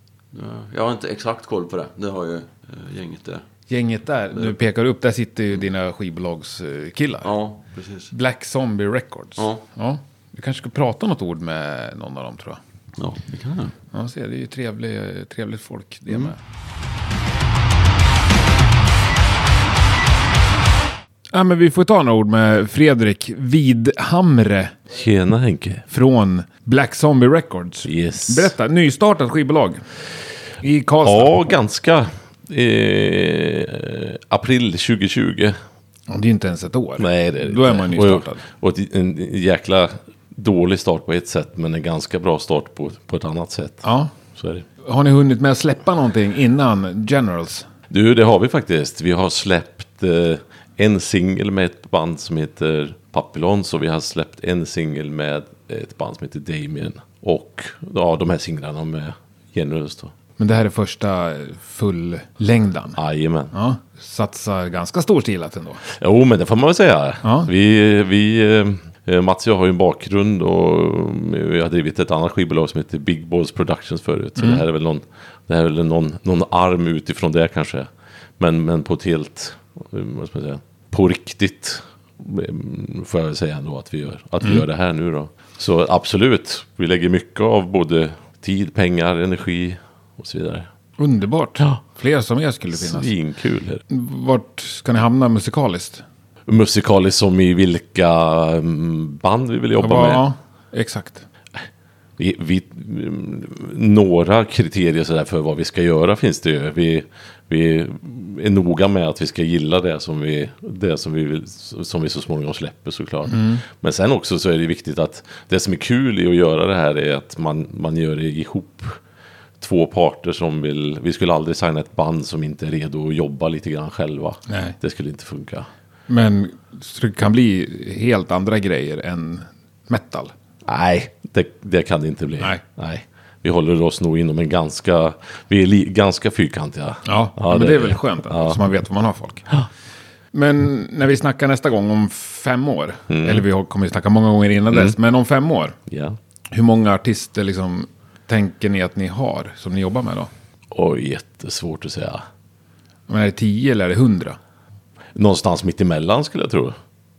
Ja, Jag har inte exakt koll på det. Det har ju eh, gänget där. Gänget där, nu pekar du upp, där sitter ju dina skivbolagskillar. Ja, precis. Black Zombie Records. Ja. ja. Du kanske ska prata något ord med någon av dem tror jag. Ja, det kan jag. Ja, ser, det är ju trevlig, trevligt folk Mm. det med. Ja, men vi får ta några ord med Fredrik Vidhamre Tjena Henke. från Black Zombie Records. Yes. Berätta, nystartat skivbolag i Karlstad. Ja, ganska. Eh, april 2020. Ja. Det är ju inte ens ett år. Nej, det, Då är inte. man nystartad. Och, och ett, en jäkla dålig start på ett sätt, men en ganska bra start på, på ett annat sätt. Ja. Så är det. Har ni hunnit med att släppa någonting innan Generals? Du, det har vi faktiskt. Vi har släppt eh, en singel med ett band som heter Papillons och vi har släppt en singel med ett band som heter Damien. Och ja, de här singlarna med Generous då. Men det här är första fullängdan. Jajamän. Ja, satsar ganska storstilat ändå. Jo, men det får man väl säga. Ja. Vi, vi, eh, Mats och jag har ju en bakgrund och eh, vi har drivit ett annat skivbolag som heter Big Balls Productions förut. Så det här är väl någon, det här är väl någon, någon arm utifrån det kanske. Men, men på ett helt, eh, vad ska man säga, på riktigt eh, får jag väl säga ändå att vi gör, att vi gör det här nu då. Så absolut, vi lägger mycket av både tid, pengar, energi och så vidare. Underbart. Fler som er skulle finnas. Svinkul är det. Vart ska ni hamna musikaliskt? musikaliskt som i vilka mm, band vi vill jobba med. Ja, exakt. Vi, vi, mm, några kriterier sådär för vad vi ska göra finns det ju. Vi, vi är noga med att vi ska gilla det som vi, det som vi, vill, som vi så småningom släpper såklart. Mm. Men sen också så är det viktigt att det som är kul i att göra det här är att man, man gör det ihop. Två parter som vill, vi skulle aldrig signa ett band som inte är redo att jobba lite grann själva. Nej. Det skulle inte funka. Men så det kan bli helt andra grejer än metal. Nej, det, det kan det inte bli. Nej. Vi håller oss nog inom en ganska... Vi är li, ganska fyrkantiga. Ja, men det, är väl skönt ändå, så man vet vad man har folk. Men när vi snackar nästa gång om fem år, eller vi har- kommer ju snacka många gånger innan dess, men om fem år, Ja. hur många artister liksom tänker ni att ni har som ni jobbar med då? Oj, jättesvårt att säga. Men är det 10 eller är det 100? Någonstans mitt emellan skulle jag tro.